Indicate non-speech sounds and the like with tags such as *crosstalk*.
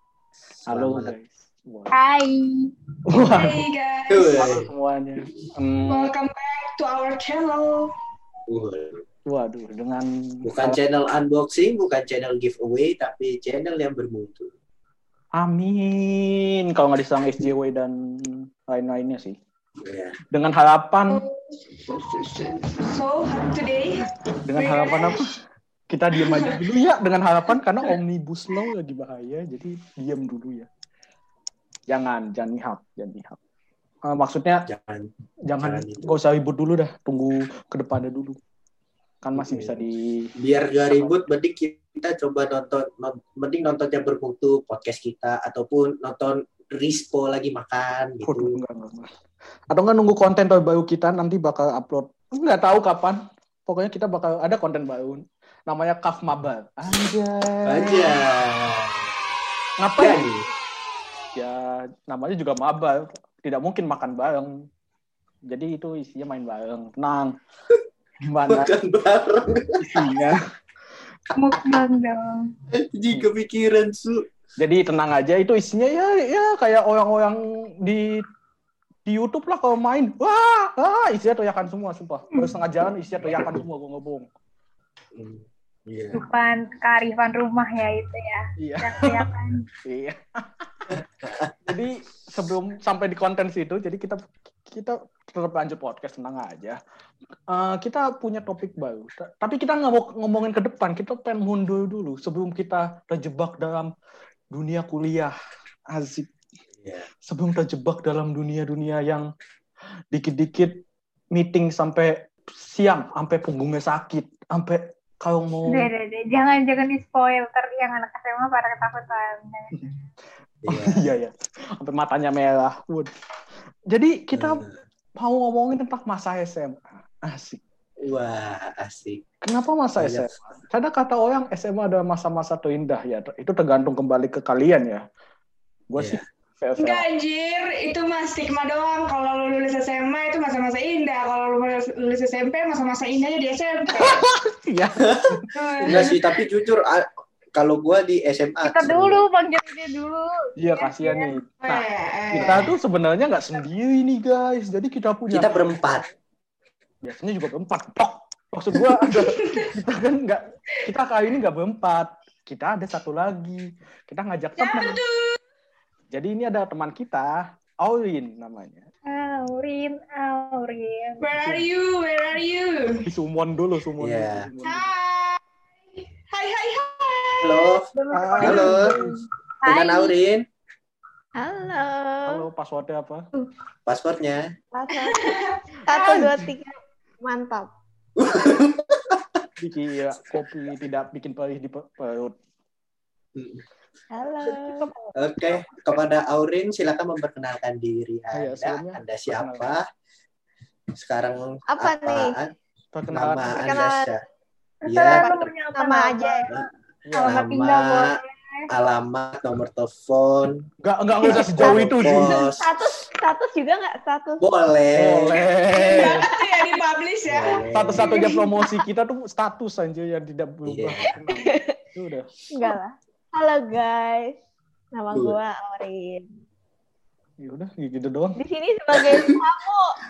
Halo Selamat- guys. Hai. Hey guys, halo semuanya. Hmm, welcome back to our channel. Uh, waduh, dengan bukan channel unboxing, bukan channel giveaway, tapi channel yang bermutu. Amin. Kalau nggak diserang SJW dan lain-lainnya sih. Ya. Dengan harapan, So today, dengan harapan apa? Kita diam aja dulu ya. Dengan harapan karena omnibus law lagi bahaya, jadi diam dulu ya. Jangan, jangan nihap, jangan nihap. Eh, maksudnya Jangan jangan nggak usah ribut dulu dah, tunggu ke depannya dulu. Kan masih bisa di biar gak ribut, mending kita coba nonton, non- mending nonton yang bermutu podcast kita ataupun nonton Rispo lagi makan Waduh, gitu. enggak, enggak, enggak. Atau enggak nunggu konten terbaru kita nanti bakal upload. Enggak tahu kapan. Pokoknya kita bakal ada konten baru. Namanya Kaf Mabar. Anjay. Aja. Ngapain? Jadi, Ya, namanya juga mabar. Tidak mungkin makan bareng. Jadi itu isinya main bareng. Tenang. *laughs* Gimana makan bareng. isinya? Mukbang dong. Jika pikiran su. Jadi tenang aja itu isinya ya ya kayak orang-orang di di YouTube lah kalau main. Wah, ah, isinya teriakan semua, sumpah. Baru setengah jalan isinya teriakan semua, gue ngobong. Iya. Depan kearifan rumah ya itu ya. Iya. Yang kelihatan. *laughs* Iya. jadi sebelum sampai di konten situ, jadi kita kita tetap lanjut podcast tenang aja. Eh, kita punya topik baru, Ta- tapi kita nggak mau ngomongin ke depan. Kita pengen mundur dulu sebelum kita terjebak dalam dunia kuliah. Asik. Iya. Sebelum terjebak dalam dunia-dunia yang dikit-dikit meeting sampai siang, sampai punggungnya sakit, sampai kalau mau Udah, udah, udah. Jangan, jangan di spoil. Ntar yang anak SMA pada ketakutan. Iya. *laughs* iya ya, sampai matanya merah. Waduh. Jadi kita Hmm. mau ngomongin tentang masa SMA. Asik. Wah, asik. Kenapa masa Banyak. SMA? Karena kata orang SMA adalah masa-masa terindah ya. Itu tergantung kembali ke kalian ya. Gue Iya. sih. Enggak anjir, itu mah stigma doang. Kalau lu lulus SMA itu masa-masa indah. Kalau lu lulus, SMP, masa-masa indahnya di SMP. *laughs* Iya. Enggak sih, tapi jujur kalau gua di SMA Kita dulu, panggil dia dulu. Iya kasihan nih. Nah, Eh, kita tuh sebenarnya nggak sendiri nih guys. Jadi kita punya kita berempat. biasanya juga berempat. Tok. Maksud gua *laughs* ada kita kan nggak kita kali ini nggak berempat. Kita ada satu lagi. Kita ngajak teman. Jadi ini ada teman kita, Aulin namanya. Aurin, Aurin. Where are you? Where are you? Di Sumon dulu, Sumon. Iya. dulu, Sumon dulu. Hai, hai, hai, hai. Halo, Ah, halo. Dengan. Aurin, Halo. Halo, passwordnya apa? paspornya. Satu, satu dua tiga. Mantap. Dikira kopi tidak bikin perih di per- perut. Halo. Oke, kepada Aurin silakan memperkenalkan diri Iya, Anda. sebelumnya Anda siapa? Sekarang Apa nih? Perkenalan. Nama Anda siapa? Ya, nomornya apa Nama aja. Iya. Nama, boleh. alamat, nomor telepon, Enggak enggak nggak usah sejauh itu sih. pos. Status status juga nggak status? Boleh. Boleh. Ya di-publish ya. Boleh. Satu-satunya promosi kita tuh status aja yang tidak berubah. Iya. Itu udah. Enggak lah. Halo guys. Nama Tuh. gua Aurin. Ya udah gitu doang. Di sini sebagai tamu